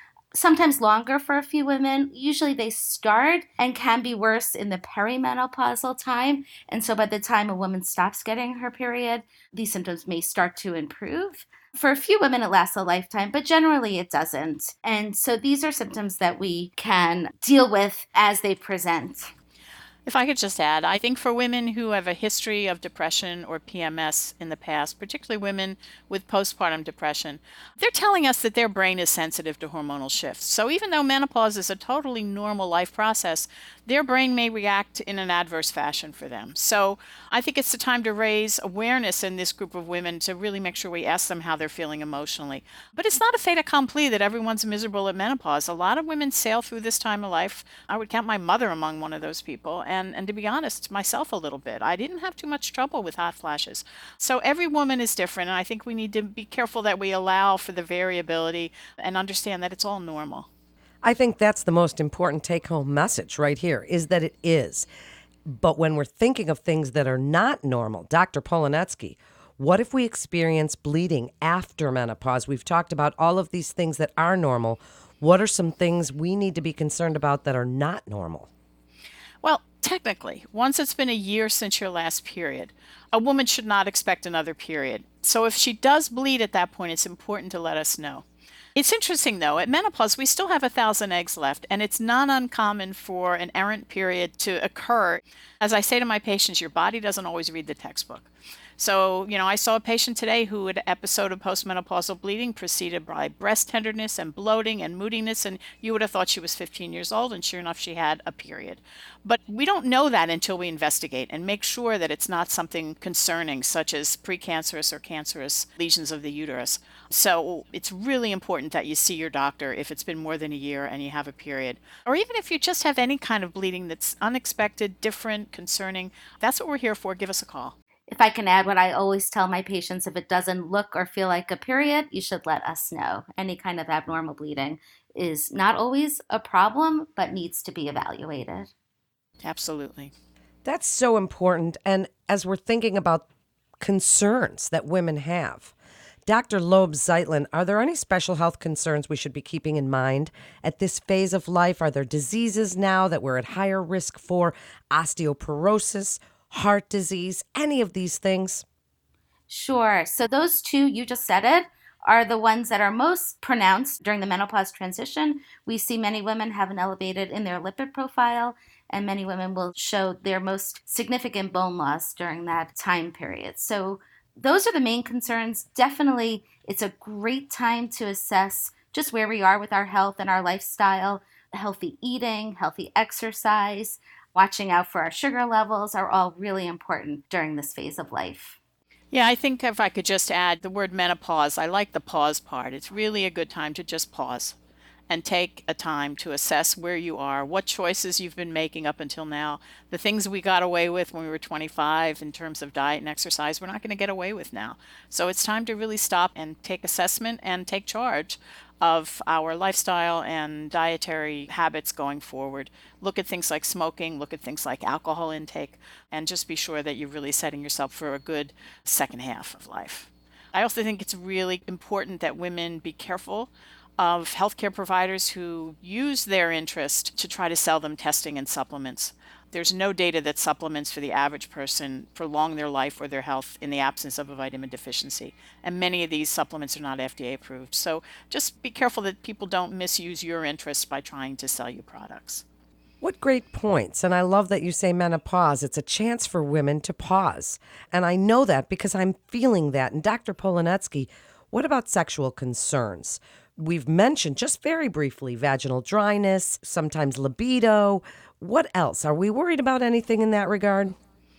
sometimes longer for a few women. Usually they start and can be worse in the perimenopausal time. And so by the time a woman stops getting her period, these symptoms may start to improve. For a few women, it lasts a lifetime, but generally it doesn't. And so these are symptoms that we can deal with as they present. If I could just add, I think for women who have a history of depression or PMS in the past, particularly women with postpartum depression, they're telling us that their brain is sensitive to hormonal shifts. So even though menopause is a totally normal life process, their brain may react in an adverse fashion for them. So I think it's the time to raise awareness in this group of women to really make sure we ask them how they're feeling emotionally. But it's not a fait accompli that everyone's miserable at menopause. A lot of women sail through this time of life. I would count my mother among one of those people and to be honest, myself a little bit. I didn't have too much trouble with hot flashes. So every woman is different, and I think we need to be careful that we allow for the variability and understand that it's all normal. I think that's the most important take home message right here is that it is. But when we're thinking of things that are not normal, Dr. Polaneczky, what if we experience bleeding after menopause? We've talked about all of these things that are normal. What are some things we need to be concerned about that are not normal? Well, technically, once it's been a year since your last period, a woman should not expect another period. So if she does bleed at that point, it's important to let us know. It's interesting though, at menopause, we still have a thousand eggs left, and it's not uncommon for an errant period to occur. As I say to my patients, your body doesn't always read the textbook. So, you know, I saw a patient today who had an episode of postmenopausal bleeding preceded by breast tenderness and bloating and moodiness, and you would have thought she was 15 years old, and sure enough, she had a period. But we don't know that until we investigate and make sure that it's not something concerning, such as precancerous or cancerous lesions of the uterus. So it's really important that you see your doctor if it's been more than a year and you have a period. Or even if you just have any kind of bleeding that's unexpected, different, concerning, that's what we're here for. Give us a call. If I can add what I always tell my patients, if it doesn't look or feel like a period, you should let us know. Any kind of abnormal bleeding is not always a problem, but needs to be evaluated. Absolutely. That's so important. And as we're thinking about concerns that women have, Dr. Loeb Zeitlin, are there any special health concerns we should be keeping in mind at this phase of life? Are there diseases now that we're at higher risk for? Osteoporosis, heart disease, any of these things? Sure. So, those two, you just said it, are the ones that are most pronounced during the menopause transition. We see many women have an elevated in their lipid profile, and many women will show their most significant bone loss during that time period. So, those are the main concerns. Definitely, it's a great time to assess just where we are with our health and our lifestyle. Healthy eating, healthy exercise, watching out for our sugar levels are all really important during this phase of life. Yeah, I think if I could just add the word menopause, I like the pause part. It's really a good time to just pause and take a time to assess where you are, what choices you've been making up until now. The things we got away with when we were 25 in terms of diet and exercise, we're not going to get away with now. So it's time to really stop and take assessment and take charge of our lifestyle and dietary habits going forward. Look at things like smoking, look at things like alcohol intake, and just be sure that you're really setting yourself for a good second half of life. I also think it's really important that women be careful of healthcare providers who use their interest to try to sell them testing and supplements. There's no data that supplements for the average person prolong their life or their health in the absence of a vitamin deficiency. And many of these supplements are not FDA approved. So just be careful that people don't misuse your interest by trying to sell you products. What great points. And I love that you say menopause. It's a chance for women to pause. And I know that because I'm feeling that. And Dr. Polaneczky, what about sexual concerns? We've mentioned just very briefly vaginal dryness, sometimes libido. What else? Are we worried about anything in that regard?